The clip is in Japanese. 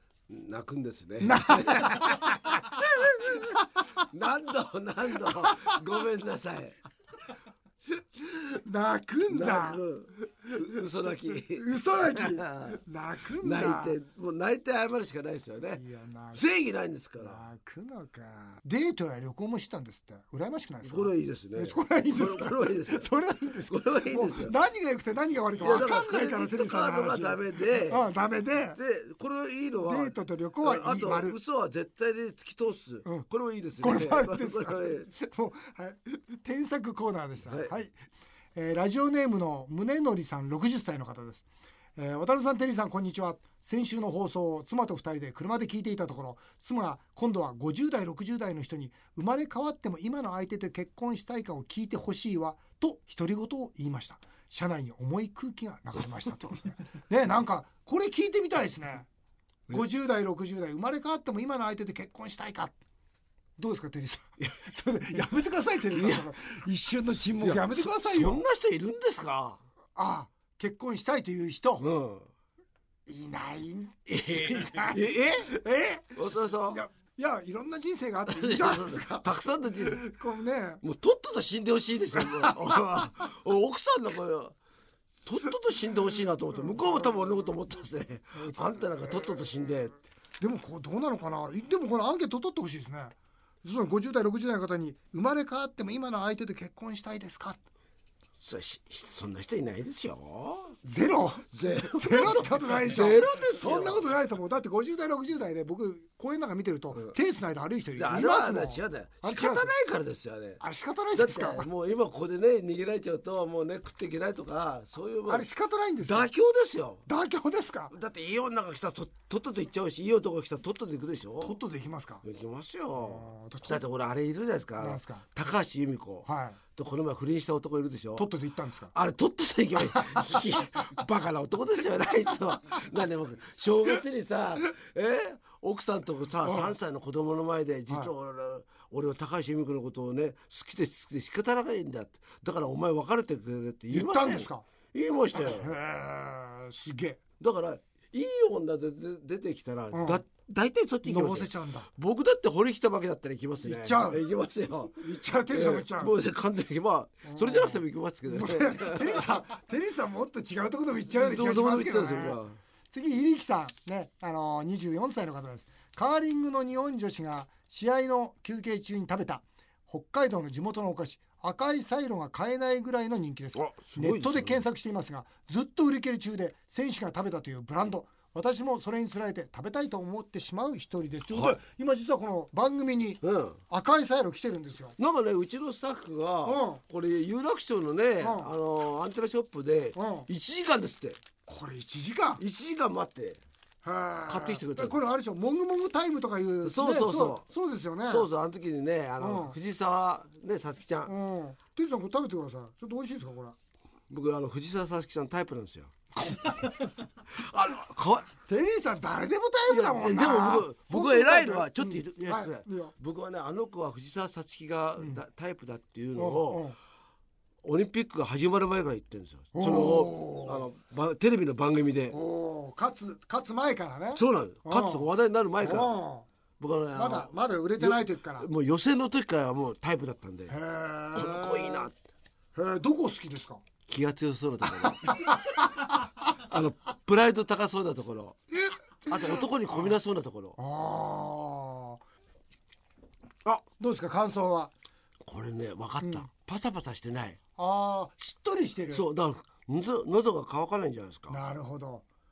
泣くんで すね何度何度ごめんなさい泣くんだ泣くう嘘泣き嘘泣 き泣くんだ泣いてもう泣いて謝るしかないですよねいやな正義ないんですから泣くのかデートや旅行もしてたんですって羨ましくないですかこれはいいですねこれはいいんですかこれはいいですよそれはいいんですかこれはいいですもよう何が良くて何が悪いかいや分だかからんないからクテレレジットビカさんードのが話ダメでうんダメででこれいいのはデートと旅行はいいあと丸嘘は絶対に突き通す、うんこれもいいですねこれもあるんですかこれはいい もうはい添削コーナーでしたははいい、えーラジオネームの宗則さん60歳の方です、えー渡辺さんテリーさんこんにちは先週の放送を妻と2人で車で聞いていたところ妻が今度は50代60代の人に生まれ変わっても今の相手と結婚したいかを聞いてほしいわと独り言を言いました車内に重い空気が流れま したということですねねなんかこれ聞いてみたいですね50代60代生まれ変わっても今の相手と結婚したいかどうですかテリーさん それやめてくださいテリーさん一瞬の沈黙やめてくださいそんよな人いるんですかああ結婚したいという人うんいないえええ渡辺さんいやいやいろんな人生があっていいじゃ ないですかたくさんの人生こうねもうとっとと死んでほしいですよ もうお奥さんなんかとっとと死んでほしいなと思って向こうも多分俺のこと思ったんですねあんたなんかとっとと死んでってでもこうどうなのかないでもこのアンケート取ってほしいですねその50代60代の方に生まれ変わっても今の相手と結婚したいですかそしそんな人いないですよゼロゼロゼロってことないでしょゼロですよそんなことないと思うだって50代60代で僕公園なんか見てると、手つないで歩いてる人いあいれまはすあもれんは違うんだよあれ仕違方うないからですよねあ仕方ないだでっすかてもう今ここでね逃げられちゃうともうね食っていけないとかそういうもうあれ仕方ないんですよ妥協ですよ妥協ですかだっていい女が来たらととっとと行っちゃうしいい男が来たらとっとと行くでしとっょとできますか行きますよあーだってだって俺あれいるじゃないですかなんすか高橋由美子はいとこの前不倫した男いるでしょとっとで行ったんですかあれとっとと行けばいい ひバカな男ですよねあいつはなんでも正月にさえ奥さんとさ3歳の子供の前で実は俺,、俺は高橋由美子のことをね好きで好きで仕方ないんだってだからお前別れてくれって言いました言ったよんですか言いましたよへえすげえだからいい女で出てきたら、うんだ大体取っていきのまぼすせよちゃうんだ僕だって堀北真希だったら行きますね行っちゃう行きますよ行っちゃうテリーさんも行っちゃもうう完全にまあそれじゃなくても行きますけ どねテリーさんテリーさんもっと違うところでも行っちゃうような気どがしうどうまもす行けっちどゃうんねですよ次入木さんねあのー、24歳の方ですカーリングの日本女子が試合の休憩中に食べた北海道の地元のお菓子赤いサイロが買えないぐらいの人気ですあすごネいですねットで検索していますがずっと売り切れ中で選手が食べたというブランド私もそれにつられて食べたいと思ってしまう一人ですということで、はい今実はこの番組にうん赤いサイロ来てるんですよなんかねうちのスタッフが、うんこれ有楽町のね、あのアンテナショップでうん1時間ですってこれ1時間1時間待って買買ってきてくれたのこれあれでしょもぐもぐタイムとかいう、ね、そうそうそうそうそうですよねそうそうあの時にねあの、うん藤沢ねさつきちゃん、うんてつさんこれ食べてくださいちょっと美味しいですかこれ僕あの藤沢さつきちゃんタイプなんです よあのかわいテリーさん誰でもタイプだもいんなやでも僕僕偉いのはちょっと言ってうん言わせてくださはいいいよ僕はねあの子は藤沢さつきがだタイプだっていうのうんうをんオリンピックが始まる前から言ってるんですよおーそのあのばテレビの番組でおお勝つ勝つ前からねそうなんですうんかつて話題になる前からお僕はねーあまのだまだ売れてない時からへもう予選の時からもうタイプだったんでこえの子いいなってへえどこ好きですか気が強そうなところ あのプライド高そうなところあと男にこびなそうなところあああどうですか感想はこれね分かった、パサパサしてないああしっとりしてるそうだから喉喉が乾かないんじゃないですかなるほど